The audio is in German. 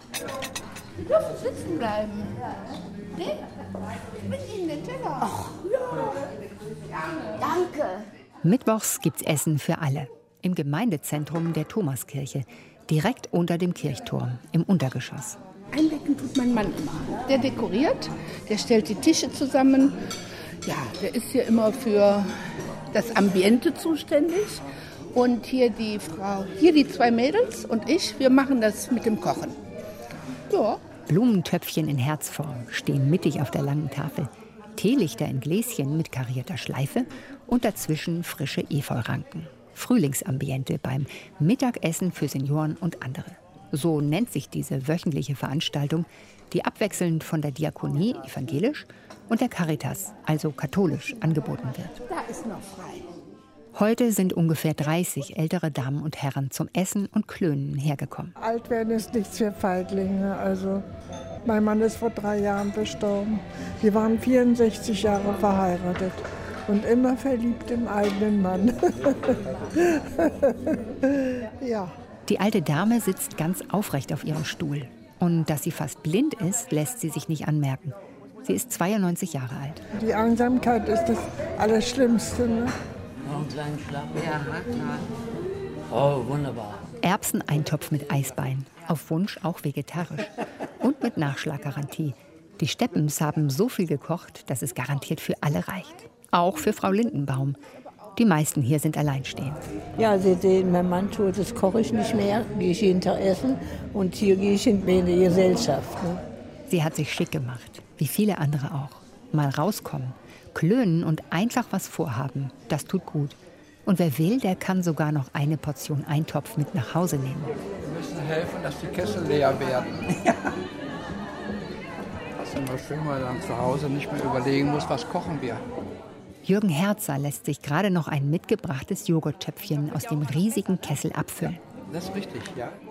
Sie dürfen sitzen bleiben. Nee? Mit Ihnen den Teller. Ach, ja. Danke. Mittwochs gibt's Essen für alle. Im Gemeindezentrum der Thomaskirche, direkt unter dem Kirchturm im Untergeschoss. Eindecken tut mein Mann immer. Der dekoriert, der stellt die Tische zusammen. Ja, der ist hier immer für das Ambiente zuständig. Und hier die Frau, hier die zwei Mädels und ich, wir machen das mit dem Kochen. Ja. Blumentöpfchen in Herzform stehen mittig auf der langen Tafel. Teelichter in Gläschen mit karierter Schleife und dazwischen frische Efeuranken. Frühlingsambiente beim Mittagessen für Senioren und andere. So nennt sich diese wöchentliche Veranstaltung, die abwechselnd von der Diakonie evangelisch und der Caritas, also katholisch, angeboten wird. Da ist noch frei. Heute sind ungefähr 30 ältere Damen und Herren zum Essen und Klönen hergekommen. Alt werden ist nichts für Feiglinge. Also mein Mann ist vor drei Jahren verstorben. Wir waren 64 Jahre verheiratet und immer verliebt im eigenen Mann. ja. Die alte Dame sitzt ganz aufrecht auf ihrem Stuhl. Und dass sie fast blind ist, lässt sie sich nicht anmerken. Sie ist 92 Jahre alt. Die Einsamkeit ist das Allerschlimmste. Ne? Kleinen Schlag. Ja, klar. Oh, wunderbar. Erbseneintopf mit Eisbein. Auf Wunsch auch vegetarisch. Und mit Nachschlaggarantie. Die Steppens haben so viel gekocht, dass es garantiert für alle reicht. Auch für Frau Lindenbaum. Die meisten hier sind alleinstehend. Ja, Sie sehen, mein Mann tut, das koche ich nicht mehr, gehe ich jeden Tag essen und hier gehe ich in die Gesellschaft. Ne? Sie hat sich schick gemacht, wie viele andere auch. Mal rauskommen, klönen und einfach was vorhaben, das tut gut. Und wer will, der kann sogar noch eine Portion Eintopf mit nach Hause nehmen. Wir müssen helfen, dass die Kessel leer werden. Ja. Das ist immer schön, weil man zu Hause nicht mehr überlegen muss, was kochen wir. Jürgen Herzer lässt sich gerade noch ein mitgebrachtes Joghurttöpfchen aus dem riesigen Kessel abfüllen. Das ist richtig, ja.